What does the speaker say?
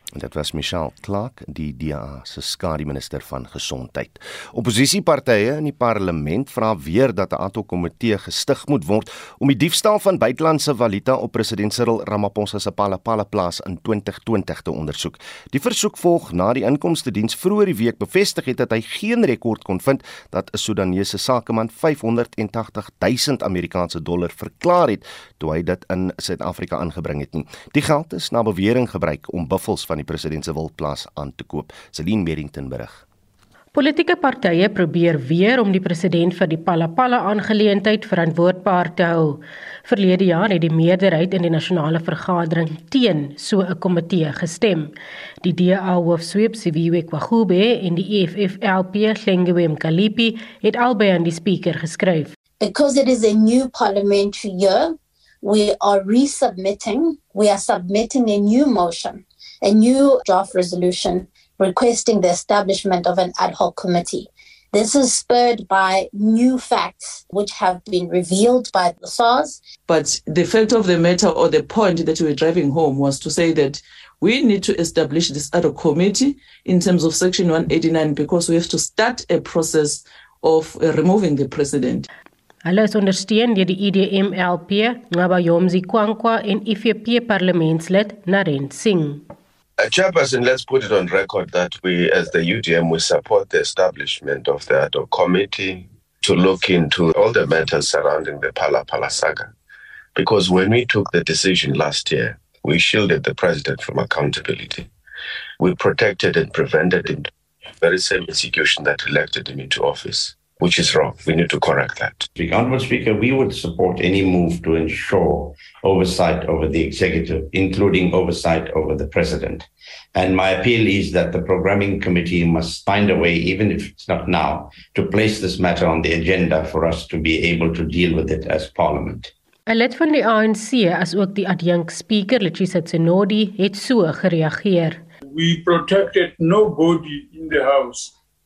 Dit was Michelle Clark, die DA se skadu minister van gesondheid. Opposisiepartye in die parlement vra weer dat 'n ad-hoc-komitee gestig moet word om die diefstal van buitelandse valuta op president Cyril Ramaphosa se Palapala plaas in 2020 te ondersoek. Die versoek volg na die inkomste diens vroeër die week bevestig het dat hy geen rekord kon vind dat 'n Sudanese sakeman 580 000 Amerikaanse dollar verklaar het toe hy dit in Suid-Afrika aangebring het nie. Die geld is na bewering gebruik om buffels van die president se wildplaas aan te koop. Celine Merrington berig. Politieke partye probeer weer om die president vir die Palapala aangeleentheid verantwoordbaar te hou. Verlede jaar het die meerderheid in die nasionale vergadering teen so 'n komitee gestem. Die DA hoofsweep Siviwe Kwagube en die EFF-LP Hlengiwe Mkalipi het albei aan die spreker geskryf. Because it is a new parliamentary year, we are resubmitting, we are submitting a new motion a new draft resolution requesting the establishment of an ad hoc committee. This is spurred by new facts which have been revealed by the SARS. But the fact of the matter or the point that we were driving home was to say that we need to establish this ad hoc committee in terms of Section 189 because we have to start a process of uh, removing the president. Hulle is ondersteun deur die IDM LP, Ngabayomzi Kwankwa en IFP parlementslid Naren Singh. Uh, Chairperson, let's put it on record that we, as the UDM, we support the establishment of the committee to look into all the matters surrounding the Pala Pala saga. Because when we took the decision last year, we shielded the president from accountability. We protected and prevented him the very same institution that elected him into office which is wrong. We need to correct that. Honorable Speaker, we would support any move to ensure oversight over the executive, including oversight over the president. And my appeal is that the programming committee must find a way, even if it's not now, to place this matter on the agenda for us to be able to deal with it as parliament. 'n Lid van die ANC, asook die adjunk speaker, Letsisa Tsenodi, het so gereageer. We protected nobody in the house.